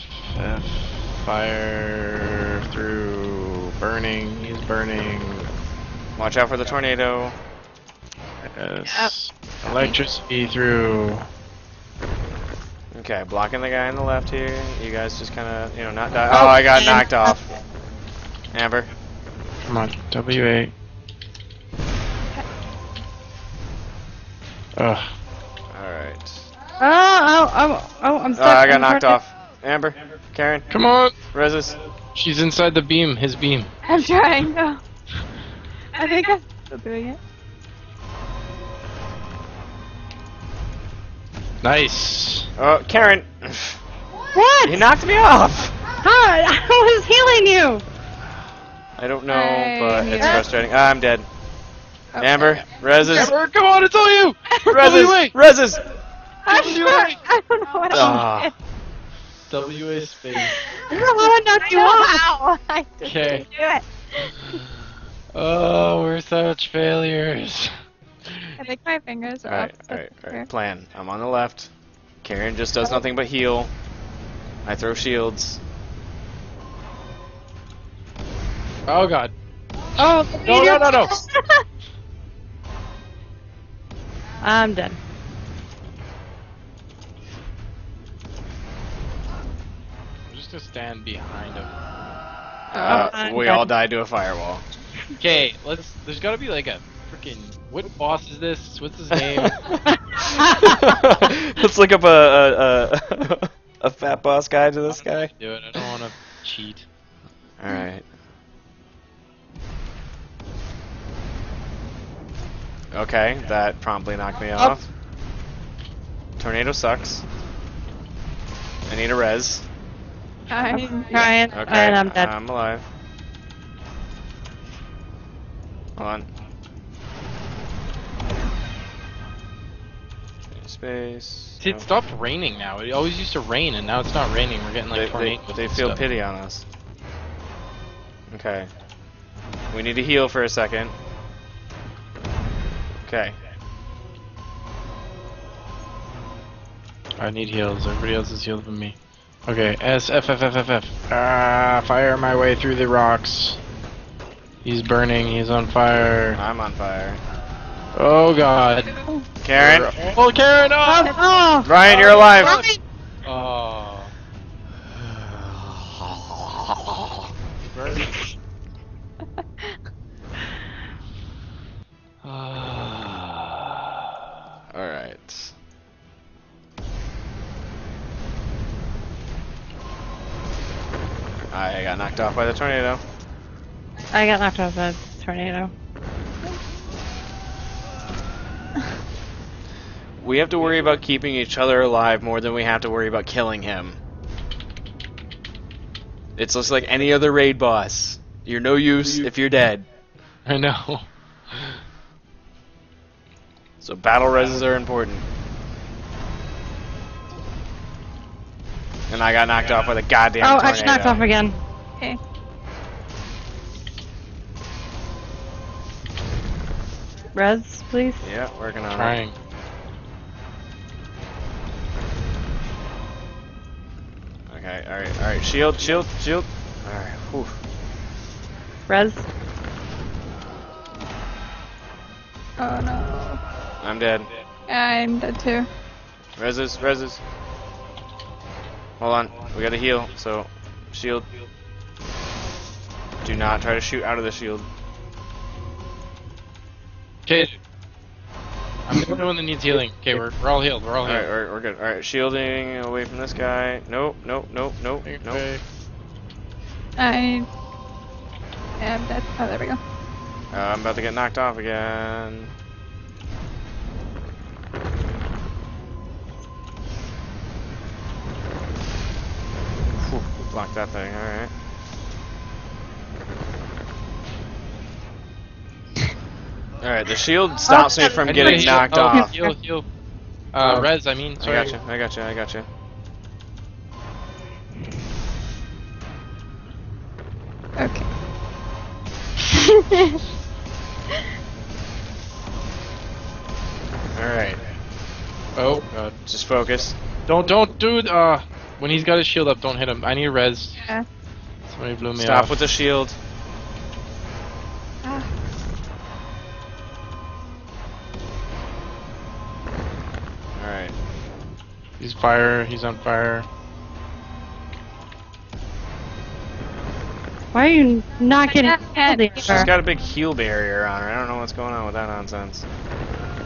F. Fire through. Burning. He's burning. Watch out for the tornado. Yes. Electricity through. Okay, blocking the guy on the left here. You guys just kind of, you know, not die. Oh, oh I got knocked off. Amber. Come on. W8. Ugh. All right. Oh, oh, oh, oh, I'm Oh, stuck. I got knocked trying off. Amber, Karen, Come on! Resis. She's inside the beam. His beam. I'm trying. Oh. I think I'm still doing it. Nice. Oh, Karen, What? you knocked me off. Hi, I was healing you. I don't know, I but it's hear- frustrating. Ah, I'm dead. Amber, okay. Resis, Amber, come on, it's all you! Resis, WA! Resis. I'm WA! I don't know what Ah. I did. WA space. I don't to I you know how. I just Okay. do it. Oh, we're such failures. I think my fingers are all right, All right, all right. Plan. I'm on the left. Karen just does nothing but heal. I throw shields. Oh god. Oh, No, no, no, no. I'm dead. I'm just gonna stand behind him. Uh, I'm we all died to a firewall. Okay, let's. There's gotta be like a freaking. What boss is this? What's his name? Let's look up a a, a, a fat boss guy to this guy. Do it. I don't want to cheat. All right. Okay, that promptly knocked me off. Tornado sucks. I need a res. I'm Trying, Okay, and I'm dead. I'm alive. Hold on. Space. See, no. it stopped raining now. It always used to rain, and now it's not raining. We're getting like they, they, tornadoes. they and feel stuff. pity on us. Okay. We need to heal for a second. Okay. I need heals. Everybody else is healed from me. Okay, S F F F F F. Ah, fire my way through the rocks. He's burning. He's on fire. I'm on fire. Oh god. Karen, Oh, Karen! Oh! Oh, Ryan, you're alive. oh. knocked off by the tornado. I got knocked off by a tornado. We have to worry about keeping each other alive more than we have to worry about killing him. It's just like any other raid boss. You're no use if you're dead. I know. So battle reses are important. And I got knocked off by the goddamn oh, tornado. I just knocked off again. Okay. Res, please. Yeah, working on it. Trying. Okay, alright, alright. Shield, shield, shield. Alright, whew. Res. Oh no. I'm dead. I'm dead too. Reses, reses. Hold on, we gotta heal, so shield. Do not try to shoot out of the shield. Okay. I'm the only one that needs healing. Okay, we're, we're all healed. We're all Alright, healed. alright, we're good. Alright, shielding away from this guy. Nope, nope, nope, nope, nope. I am dead. Oh, there we go. Uh, I'm about to get knocked off again. Whew, blocked that thing, alright. Alright, the shield stops me from getting heal. knocked oh, off. Heal, heal. Uh, Oh. res, I mean. I got you, I got you, I got you. Okay. Alright, Oh, God. just focus. Don't, don't do it. Uh, when he's got his shield up, don't hit him. I need res. yeah. Somebody blew me Stop off. with the shield. Fire. He's on fire. Why are you not getting Can't- healed She's here? got a big heal barrier on her. I don't know what's going on with that nonsense.